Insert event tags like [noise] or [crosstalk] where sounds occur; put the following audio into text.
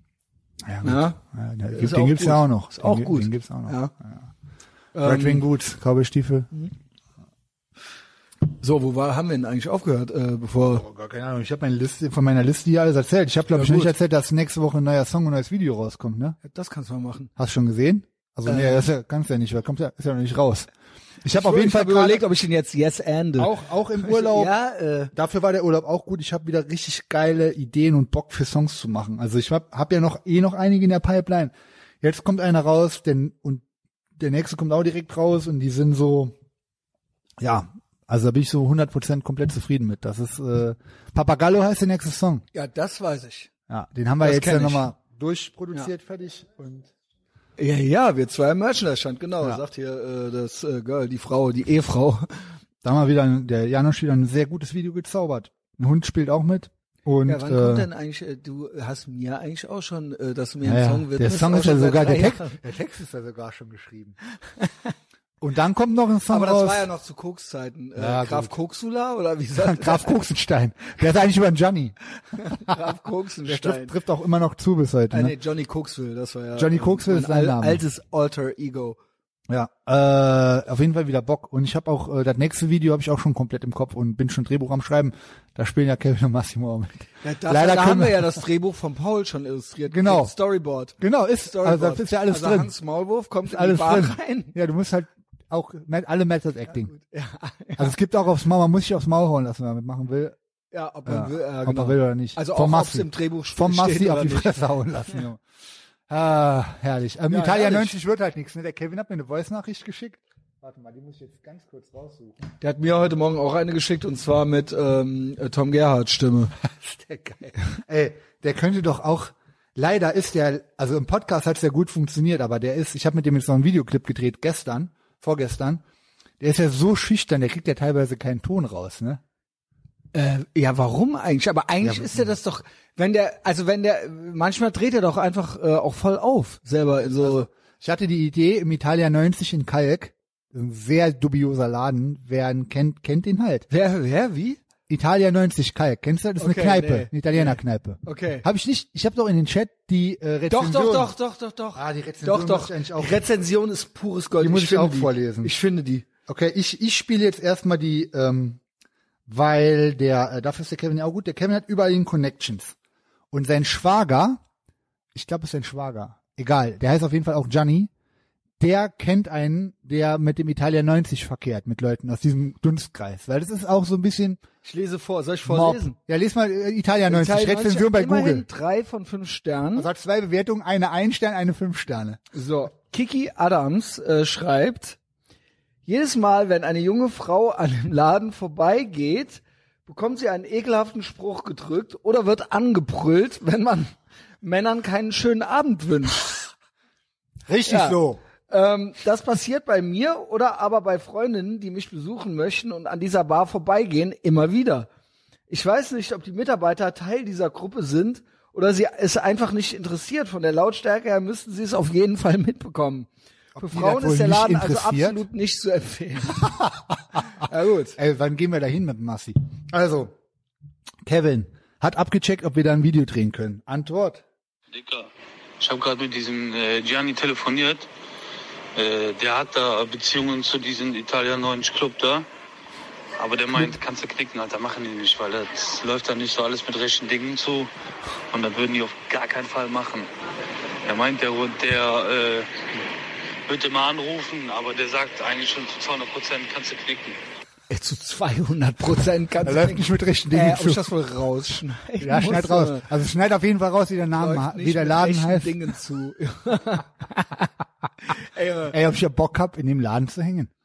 wir, ja, gut. Ja, Ja, der- Ist den auch gibt's gut. ja auch noch. Ist Den auch gi- gut. ähm, Den gibt's auch noch. ja. Red Wing Boots, Cowboy-Stiefel. So, wo war, haben wir denn eigentlich aufgehört, äh, bevor? Oh Gott, keine Ahnung. Ich habe meine Liste von meiner Liste hier alles erzählt. Ich habe glaube Ja, ich noch nicht gut. erzählt, dass nächste Woche ein neuer Song und ein neues Video rauskommt. Ne? Das kannst du mal machen. Hast du schon gesehen? Also Äh. nee, das ist ja, kannst du ja nicht, weil kommt ja, ist ja noch nicht raus. Ich habe auf So, jeden ich Fall hab überlegt, ob ich den jetzt yes ende. gerade- auch auch im Urlaub. Ja, äh, Dafür war der Urlaub auch gut. Ich habe wieder richtig geile Ideen und Bock für Songs zu machen. Also ich habe hab ja noch eh noch einige in der Pipeline. Jetzt kommt einer raus, denn und der nächste kommt auch direkt raus und die sind so ja, also da bin ich so 100% komplett zufrieden mit. Das ist äh, Papagallo heißt der nächste Song. ja, das weiß ich. Ja, den haben wir Das jetzt kenn ja ich. nochmal durchproduziert, fertig und Ja, ja, wir zwei im Merchandise-Stand, genau. Ja. Sagt hier äh, das äh, Girl, die Frau, die Ehefrau. da haben wir wieder ein- der Janosch wieder ein sehr gutes Video gezaubert. Ein Hund spielt auch mit und ja, wann äh, kommt denn eigentlich, äh, du hast mir eigentlich auch schon, äh, dass du mir einen Ja, Song ja. widmest. Der Song auch ist ja schon seit sogar, drei der Text, Jahren. der Text ist ja sogar schon geschrieben. [laughs] Und dann kommt noch ein Song Aber das raus. war ja noch zu Koks-Zeiten. Äh, Ja, Graf gut. Koksula oder wie [laughs] sagt Graf Kuxenstein. Der ist eigentlich über den Johnny. Graf Der Koksenstein? trifft, trifft auch immer noch zu bis heute. Ah, nee, Ne? Johnny Cooksville, das war ja Johnny ähm, Cooksville mein ist sein al- Name. altes Alter Ego. Ja, äh, auf jeden Fall wieder Bock. Und ich habe auch äh, das nächste Video habe ich auch schon komplett im Kopf und bin schon Drehbuch am Schreiben. Da spielen ja Kevin und Massimo auch mit. Ja, das, Leider da können haben wir wir- ja das Drehbuch von Paul schon illustriert. Genau. Mit Storyboard. Genau, ist Storyboard. also das ist ja alles also drin. Hans Maulwurf kommt in die Alles Bar drin. rein. Ja, du musst halt auch me- alle Method Acting. Also es gibt auch aufs Maul, man muss sich aufs Maul hauen lassen, wenn man mitmachen will. Ja, ob man Ja, will, äh, ob genau. man will oder nicht. Also Vom auch, ob's Massi. im Drehbuch vom steht Massi oder auf die nicht. Fresse hauen lassen. [laughs] Junge. Ah, herrlich. Ähm, Ja, Italia herrlich. 90 wird halt nichts. Ne? Der Kevin hat mir eine Voice-Nachricht geschickt. Warte mal, die muss ich jetzt ganz kurz raussuchen. Der hat mir heute Morgen auch eine geschickt und zwar mit ähm, äh, Tom Gerhardt Stimme. [laughs] Ist der geil. Ey, der könnte doch auch. Leider ist der, also im Podcast hat's ja gut funktioniert, aber der ist, ich habe mit dem jetzt noch einen Videoclip gedreht, gestern, vorgestern. Der ist ja so schüchtern, der kriegt ja teilweise keinen Ton raus, ne? Äh, ja, warum eigentlich? Aber eigentlich ist er das doch, wenn der, also wenn der, manchmal dreht er doch einfach äh, auch voll auf selber in so. Ich hatte die Idee, im Italia 90 in Kalk, ein sehr dubioser Laden, wer ihn kennt, kennt ihn halt. Wer, wer, wie? Italia 90 Kalk, kennst du das? Das ist Okay, eine Kneipe, nee. eine Italiener-Kneipe. Okay. Habe ich nicht, ich habe doch in den Chat die äh, Doch, Rezension. doch, doch, doch, doch, doch. Ah, die Rezension doch, doch. muss ich eigentlich auch- Die Rezension ist pures Gold. Die muss ich finde auch vorlesen. Ich finde die. Okay, ich, ich spiele jetzt erstmal die, ähm, weil der, äh, dafür ist der Kevin ja auch gut, der Kevin hat überall den Connections. Und sein Schwager, ich glaube, es ist sein Schwager, egal, der heißt auf jeden Fall auch Gianni, der kennt einen, der mit dem Italia 90 verkehrt, mit Leuten aus diesem Dunstkreis. Weil das ist auch so ein bisschen Ich lese vor. Soll ich Mob. vorlesen? Ja, les mal äh, Italia 90, Teil Rezension bei immerhin Google. drei von fünf Sternen. Also hat zwei Bewertungen, eine ein Stern, eine fünf Sterne. So, Kiki Adams äh, schreibt, jedes Mal, wenn eine junge Frau an dem Laden vorbeigeht, bekommt sie einen ekelhaften Spruch gedrückt oder wird angebrüllt, wenn man Männern keinen schönen Abend wünscht. Richtig Ja. so. Ähm, das passiert bei mir oder aber bei Freundinnen, die mich besuchen möchten und an dieser Bar vorbeigehen, immer wieder. Ich weiß nicht, ob die Mitarbeiter Teil dieser Gruppe sind oder sie es einfach nicht interessiert. Von der Lautstärke her müssten sie es auf jeden Fall mitbekommen. Für Frauen ist der Laden also absolut nicht zu [laughs] empfehlen. ja gut. Ey, Äh, wann gehen wir da hin mit Massi? Also, Kevin hat abgecheckt, ob wir da ein Video drehen können. Antwort. Dicker, ich habe gerade mit diesem äh, Gianni telefoniert. Äh, der hat da Beziehungen zu diesem Italia 90 Club da. Aber der meint, kannst du knicken, Alter, machen die nicht, weil das läuft da nicht so alles mit rechten Dingen zu. Und dann würden die auf gar keinen Fall machen. Er meint, der, der äh, wird immer anrufen, aber der sagt eigentlich schon zu 200 Prozent, kannst du knicken. Ey, zu 200 Prozent kannst Da läuft nicht mit rechten Dingen Also, äh, ob zu. ich das wohl rausschneiden Ja, muss, äh, schneid oder? raus. Also schneid auf jeden Fall raus, wie der Name, Läuft ha- nicht wie der mit Laden echten heißt. Dingen [laughs] zu. Ey, äh, Ey, ob ich ja Bock hab, in dem Laden zu hängen.